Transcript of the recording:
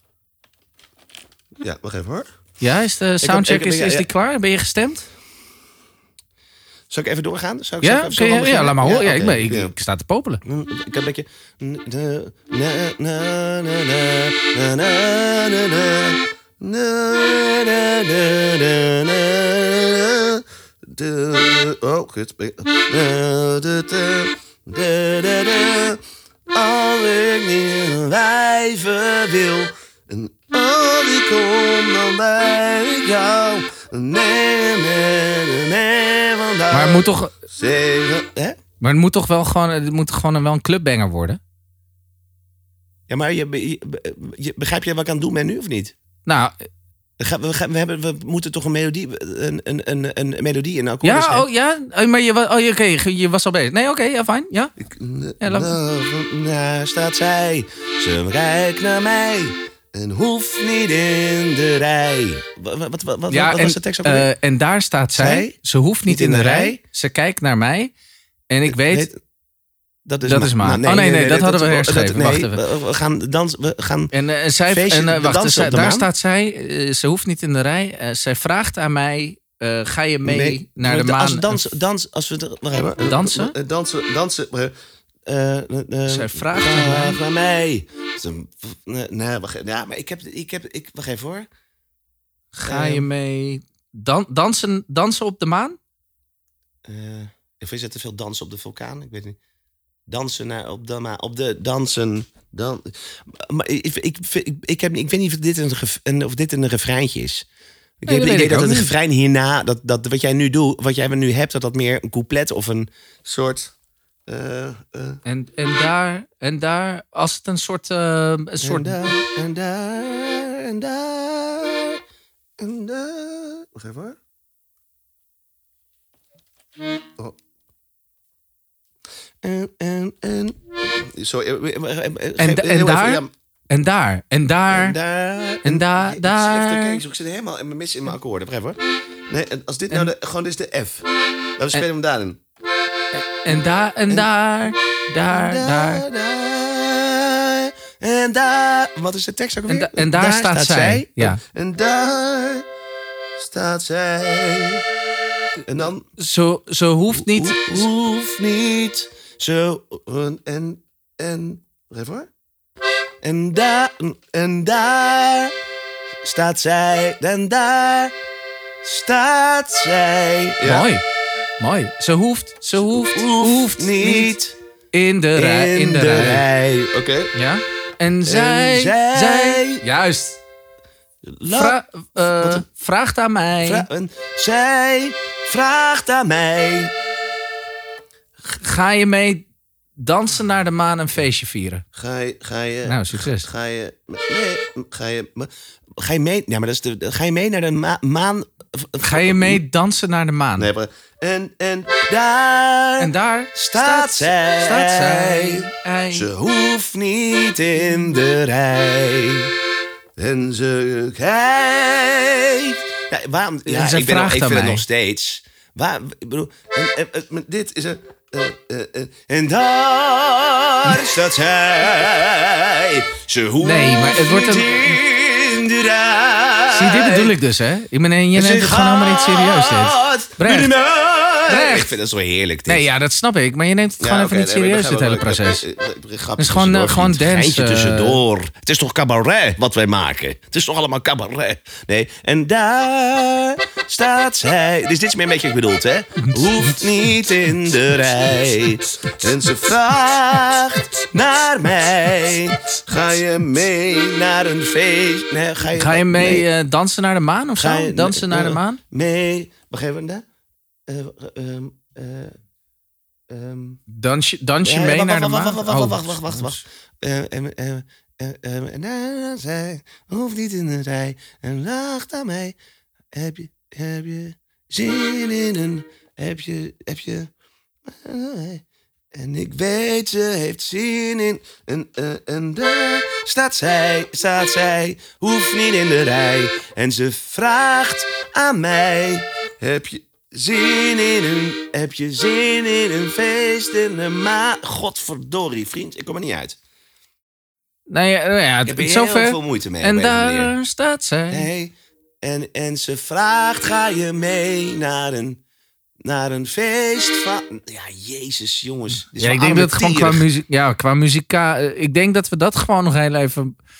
Ja, wacht even hoor. ja, is de soundcheck ik- ik- is, is ja. die klaar? Ben je gestemd? Zal ik even doorgaan? Zal ik zal ik Ja, even Oké, zo ja, beginnen? ja, laat maar horen. Ja, oké. ik, ben, ik, Ja. ik sta te popelen. Hm, Ik heb een beetje. Na, na, na, na, na, na, na, na. Na, na, na, na, na. De- Oh, kut. De- de- de- de- de- de. Als ik niet wijven wil. En als ik kom, dan blijf ik jou. Nee, nee, nee, nee, vandaag. Maar het moet toch, Zeven. Hè? maar het moet toch wel gewoon, het moet gewoon een, wel een clubbanger worden? Ja, maar je, be- je, be- je- begrijp je wat ik aan het doen ben nu of niet? Nou, Ga- We, ga- we, hebben, we moeten toch een melodie, een, een, een, een melodie in akkoord dus, ja, oh, ja, oh, maar je, wa- oh, ja, oké, je was al bezig. Nee, oké, ja, fijn, ja. Ja, laat- Daar staat zij, ze kijkt naar mij en hoeft niet in de rij. Wat, wat, wat, wat, ja wat was de tekst ook alweer? eh, en daar staat zij. Zij? Ze hoeft niet in de rij. Ze kijkt naar mij. En ik weet, Nee, dat is, dat ma- is maar. Oh, nee, nee, dat hadden we herschreven. nee, Wacht even. We we gaan dansen. We gaan, En, eh, zij, Feestje, en eh, de wacht, dansen zij- op de daar maan. staat zij. eh, ze hoeft niet in de rij. Eh, zij vraagt aan mij: eh, ga je mee naar de maan? Als, dans, dans, als we... de- wacht even. Dansen? Eh, Dansen, dansen. eh, eh, eh, eh, Zij vraagt vraag aan naar mij. Ze- Nee, nee, wacht, ja, maar ik heb, ik heb, ik, wacht even hoor. Eh, Ga Ehm. je mee dan, dansen, dansen op de maan? Eh, of is het te veel dansen op de vulkaan? Ik weet niet. Dansen naar, op, de, maar op de dansen. Dan, maar ik, ik, ik, ik, heb, ik weet niet of dit een, gef- een- of dit een refreintje is. Ik Nee, dat heb weet het idee ik dat ook het niet. refrein hierna, dat, dat wat jij nu doet, wat jij nu hebt, dat dat meer een couplet of een soort. eh, eh, En, en, daar, en daar, als het een soort, eh, een En soort daar, en daar, en daar, en daar. Wacht even hoor. Oh. En, en, en. Sorry. eh, eh, eh, eh, geef- En, da- heel en, even, daar, ja, en daar, en daar, En daar. en daar, Ik zit daar. even te kijken, zo, Ik zit helemaal in mijn mis in mijn akkoorden. Wacht even hoor. Nee, en als dit nou de, gewoon dit is de F. Dan spelen we hem daarin. en daar, en daar, daar, daar. daar, daar, En daar. Wat is de tekst ook En, alweer? da- en daar, staat, zij. Ja. En daar staat zij. En dan Zo, zo hoeft niet. Ho- hoeft niet zo en en en wacht even hoor. En daar en daar staat zij. En daar staat zij. Ja. Mooi, mooi. Ze hoeft, ze hoeft, Hoeft niet in de rij, in de rij. Oké. Ja. En zij, zij- zij, juist. La- Vra- eh, vraagt aan mij. vra- en zij vraagt aan mij. Ga je mee dansen naar de maan en feestje vieren? Ga je, ga je, Nou, succes. Ga je, nee, ga je, ga je mee? Ja, maar dat is de, ga je mee naar de ma- maan? Ga je mee dansen naar de maan? Nee, maar- en en daar. En daar Staat zij. Staat zij. Ei. Ze hoeft niet in de rij. En ze kijkt. Ja, waarom? Ja, En ze ik, ben, vraagt ik aan vind het mij. nog steeds. Waar, ik bedoel, en, en- en- maar dit is een. eh, eh, eh, en daar staat zij. Ze hoeft Nee, maar het wordt niet een- in de rij. Zie, dit bedoel ik dus, hè? Ik ben, je neemt Ze het gewoon helemaal niet serieus, dit. gaat Brecht. met mij. Brecht. Ik vind dat zo heerlijk. Dit. Nee, ja, dat snap ik. Maar je neemt het Ja, gewoon oké, even niet nee, maar ik serieus, dit hele begrijp wel. eh, proces. Ik- ik- ik- ik- ik- grapje is gewoon, tussendoor, eh, gewoon vriend. dance, Geintje eh. tussendoor. Het is toch cabaret wat wij maken? Het is toch allemaal cabaret? Nee, en daar staat zij. Dus dit is meer een beetje wat ik bedoeld, hè? Hoeft niet in de rij. En ze vraagt naar mij. Ga je mee naar een feest? Nee, ga je, Ga je mee nee. eh, dansen naar de maan of zo? Ga je- dansen naar de eh, maan? Mee. Wacht even, hè? Eh, ehm, eh, ehm. Dans je, dans je Ja, mee Eh, wacht, naar de wacht, maan? wacht, wacht, Oh. wacht, wacht, wacht, wacht. Eh, em, eh, eh, em, en daarna zij hoeft niet in de rij en lacht aan mij. Heb je, heb je zin in een, heb je, heb je. eh, En ik weet, ze heeft zin in. En, eh, en daar staat zij, staat zij, hoeft niet in de rij. En ze vraagt aan mij: Heb je zin in een, heb je zin in een feest in de ma. Godverdorie, vriend, ik kom er niet uit. Nou ja, nou ja, Ik heb er het, heel veel zover. moeite mee. En op een of andere manier. daar staat zij. Nee. En, en ze vraagt, ga je mee naar een, naar een feest van... Ja, jezus, jongens. Dit is Ja, wel ik denk dat het gewoon qua armetierig. muziek, ja, qua muzika, eh, ik denk dat we dat gewoon nog heel even,